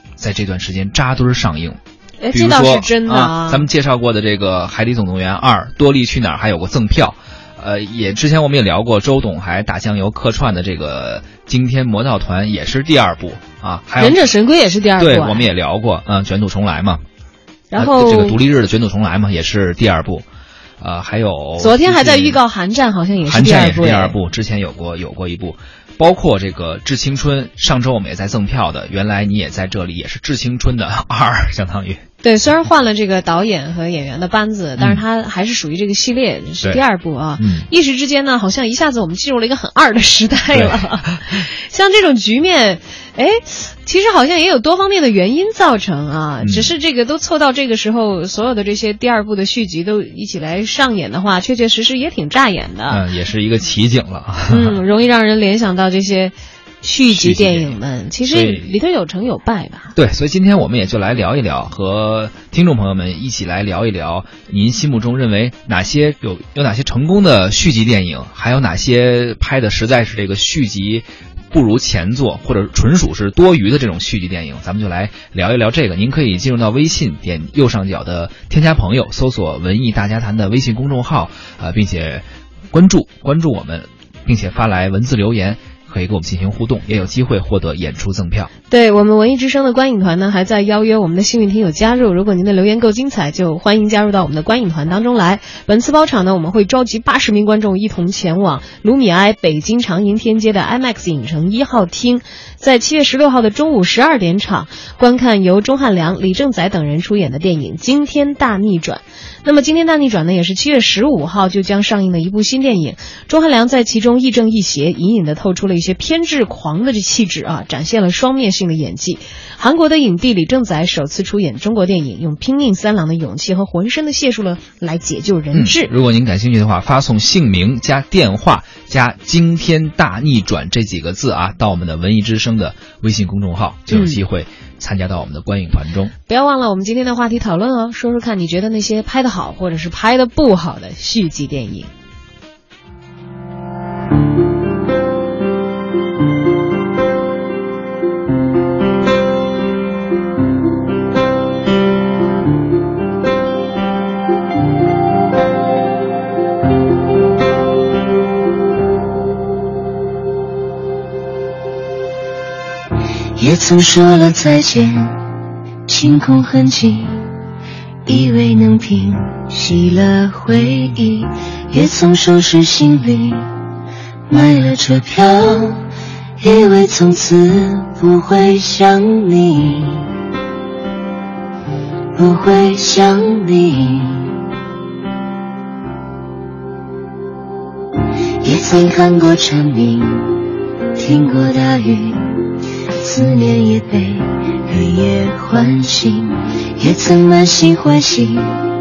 在这段时间扎堆上映。哎，这倒是真的啊！咱们介绍过的这个《海底总动员二》《多利去哪儿》还有过赠票。呃，也之前我们也聊过，周董还打酱油客串的这个《惊天魔盗团》也是第二部啊，还有《忍者神龟》也是第二部，对，我们也聊过，嗯，卷土重来嘛，然后这个独立日的卷土重来嘛也是第二部，呃，还有昨天还在预告《寒战》，好像也是韩战也是，第二部之前有过有过一部，包括这个《致青春》，上周我们也在赠票的，原来你也在这里，也是《致青春》的 二，相当于。对，虽然换了这个导演和演员的班子，但是他还是属于这个系列，是第二部啊。一时之间呢，好像一下子我们进入了一个很二的时代了。像这种局面，哎，其实好像也有多方面的原因造成啊。只是这个都凑到这个时候，所有的这些第二部的续集都一起来上演的话，确确实实也挺扎眼的。嗯，也是一个奇景了。嗯，容易让人联想到这些。续集电影们其实里头有成有败吧？对，所以今天我们也就来聊一聊，和听众朋友们一起来聊一聊，您心目中认为哪些有有哪些成功的续集电影，还有哪些拍的实在是这个续集不如前作，或者纯属是多余的这种续集电影，咱们就来聊一聊这个。您可以进入到微信，点右上角的添加朋友，搜索“文艺大家谈”的微信公众号，呃，并且关注关注我们，并且发来文字留言。可以跟我们进行互动，也有机会获得演出赠票。对我们文艺之声的观影团呢，还在邀约我们的幸运听友加入。如果您的留言够精彩，就欢迎加入到我们的观影团当中来。本次包场呢，我们会召集八十名观众一同前往卢米埃北京长楹天街的 IMAX 影城一号厅，在七月十六号的中午十二点场观看由钟汉良、李正宰等人出演的电影《惊天大逆转》。那么《惊天大逆转》呢，也是七月十五号就将上映的一部新电影。钟汉良在其中亦正亦邪，隐隐的透出了些偏执狂的这气质啊，展现了双面性的演技。韩国的影帝李正宰首次出演中国电影，用拼命三郎的勇气和浑身的解数了来解救人质。如果您感兴趣的话，发送姓名加电话加“惊天大逆转”这几个字啊，到我们的文艺之声的微信公众号，就有机会。参加到我们的观影团中，不要忘了我们今天的话题讨论哦，说说看你觉得那些拍的好或者是拍的不好的续集电影。曾说了再见，清空痕迹，以为能平息了回忆。也曾收拾行李，买了车票，以为从此不会想你，不会想你。也曾看过蝉鸣，听过大雨。思念也被黑夜唤醒，也曾满心欢喜，